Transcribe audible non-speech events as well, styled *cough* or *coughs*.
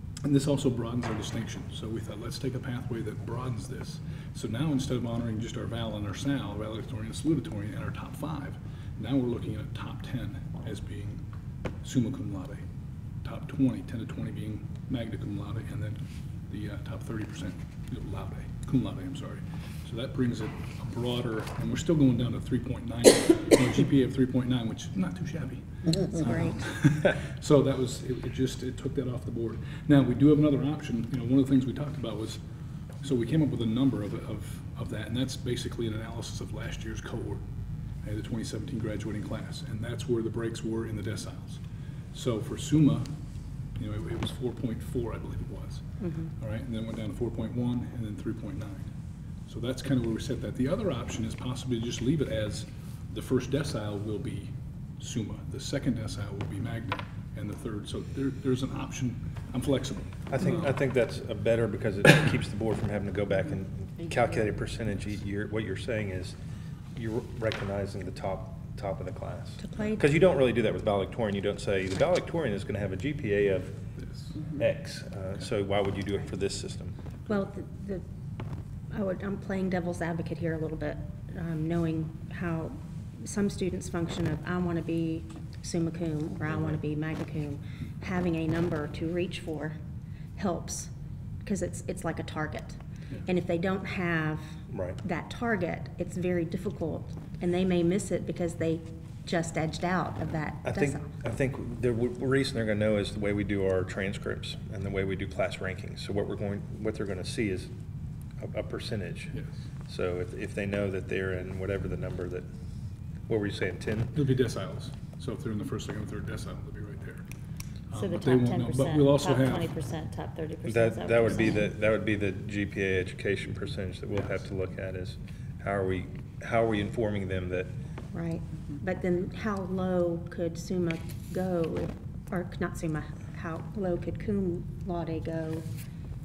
and this also broadens our distinction. So we thought, let's take a pathway that broadens this. So now instead of honoring just our val and our sal, valedictorian, salutatorian, and our top five, now we're looking at top ten as being summa cum laude. Top twenty, ten to twenty being magna cum laude, and then the uh, top thirty percent laude, cum laude, I'm sorry. So that brings it a broader, and we're still going down to three point nine, GPA of three point nine, which is not too shabby. Um, That's great. *laughs* So that was, it it just, it took that off the board. Now, we do have another option, you know, one of the things we talked about was, so we came up with a number of, of, of that, and that's basically an analysis of last year's cohort, uh, the twenty seventeen graduating class, and that's where the breaks were in the deciles. So for SUMA, you know, it it was four point four, I believe it was. Mm-hmm. All right, and then went down to four point one, and then three point nine. So that's kind of where we set that. The other option is possibly to just leave it as the first decile will be summa, the second decile will be magna, and the third. So there, there's an option. I'm flexible. I think, I think that's a better because it *coughs* keeps the board from having to go back and calculate a percentage each year. What you're saying is you're recognizing the top, top of the class. To play- Because you don't really do that with valedictorian. You don't say, the valedictorian is going to have a GPA of Yes. X. uh, So why would you do it for this system? Well, the, the- I would, I'm playing devil's advocate here a little bit, um, knowing how some students function of, I want to be summa cum, or I want to be magna cum. Having a number to reach for helps, because it's, it's like a target. And if they don't have Right. that target, it's very difficult, and they may miss it because they just edged out of that I think, decile. I think the w- reason they're gonna know is the way we do our transcripts and the way we do class rankings. So what we're going, what they're gonna see is a, a percentage. Yes. So if, if they know that they're in whatever the number that, what were you saying, ten? It'll be deciles. So if they're in the first, second, and third decile, they'll be right there. So Um, the but they top won't ten know. percent, But we'll also top twenty have, percent, top thirty percent. That, that would be the, that would be the GPA education percentage that we'll have to look at is how are we, how are we informing them that, Right, but then how low could Summa go, if- or not Summa, how low could cum laude go